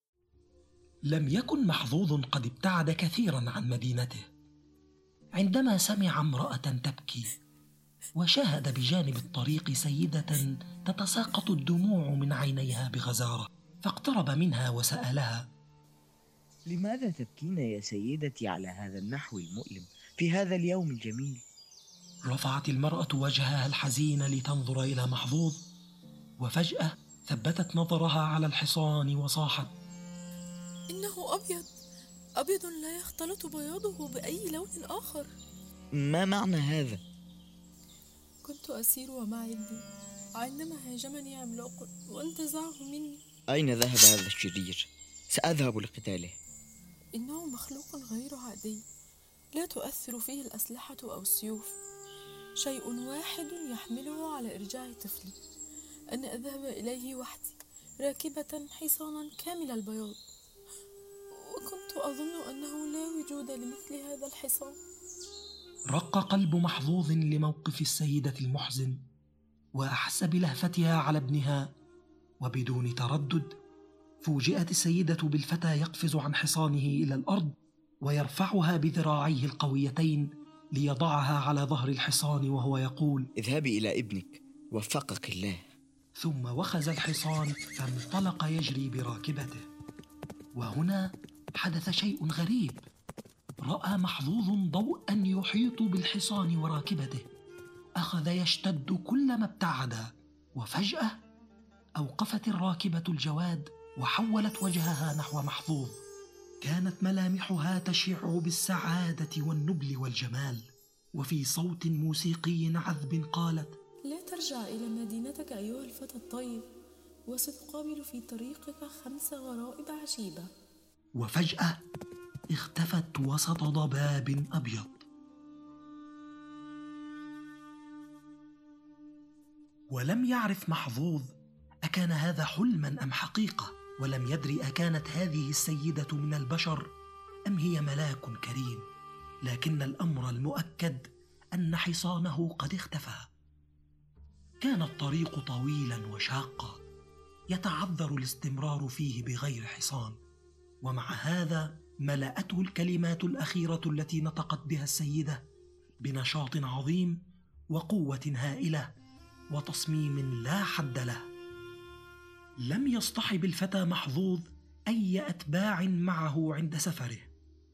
لم يكن محظوظ قد ابتعد كثيرا عن مدينته. عندما سمع امرأة تبكي وشاهد بجانب الطريق سيدة تتساقط الدموع من عينيها بغزارة فاقترب منها وسألها لماذا تبكين يا سيدتي على هذا النحو المؤلم في هذا اليوم الجميل؟ رفعت المرأة وجهها الحزين لتنظر إلى محظوظ وفجأة ثبتت نظرها على الحصان وصاحت. إنه أبيض. أبيض لا يختلط بياضه بأي لون آخر. ما معنى هذا؟ كنت أسير ومعي ابني عندما هاجمني عملاق وانتزعه مني. أين ذهب هذا الشرير؟ سأذهب لقتاله. إنه مخلوق غير عادي. لا تؤثر فيه الأسلحة أو السيوف. شيء واحد يحمله على إرجاع طفلي. أن أذهب إليه وحدي راكبة حصانا كامل البياض. وكنت أظن أنه لا وجود لمثل هذا الحصان. رق قلب محظوظ لموقف السيدة المحزن واحس بلهفتها على ابنها. وبدون تردد فوجئت السيدة بالفتى يقفز عن حصانه إلى الأرض ويرفعها بذراعيه القويتين ليضعها على ظهر الحصان وهو يقول اذهبي إلى ابنك وفقك الله. ثم وخز الحصان فانطلق يجري براكبته. وهنا حدث شيء غريب. رأى محظوظ ضوءا يحيط بالحصان وراكبته. أخذ يشتد كلما ابتعد وفجأة أوقفت الراكبة الجواد وحولت وجهها نحو محظوظ. كانت ملامحها تشع بالسعادة والنبل والجمال. وفي صوت موسيقي عذب قالت لا ترجع إلى مدينتك أيها الفتى الطيب وستقابل في طريقك خمس غرائب عجيبة. وفجأة اختفت وسط ضباب أبيض. ولم يعرف محظوظ أكان هذا حلما أم حقيقة ولم يدري أكانت هذه السيدة من البشر أم هي ملاك كريم. لكن الأمر المؤكد أن حصانه قد اختفى. كان الطريق طويلا وشاقا يتعذر الاستمرار فيه بغير حصان. ومع هذا ملأته الكلمات الأخيرة التي نطقت بها السيدة بنشاط عظيم وقوة هائلة وتصميم لا حد له. لم يصطحب الفتى محظوظ أي أتباع معه عند سفره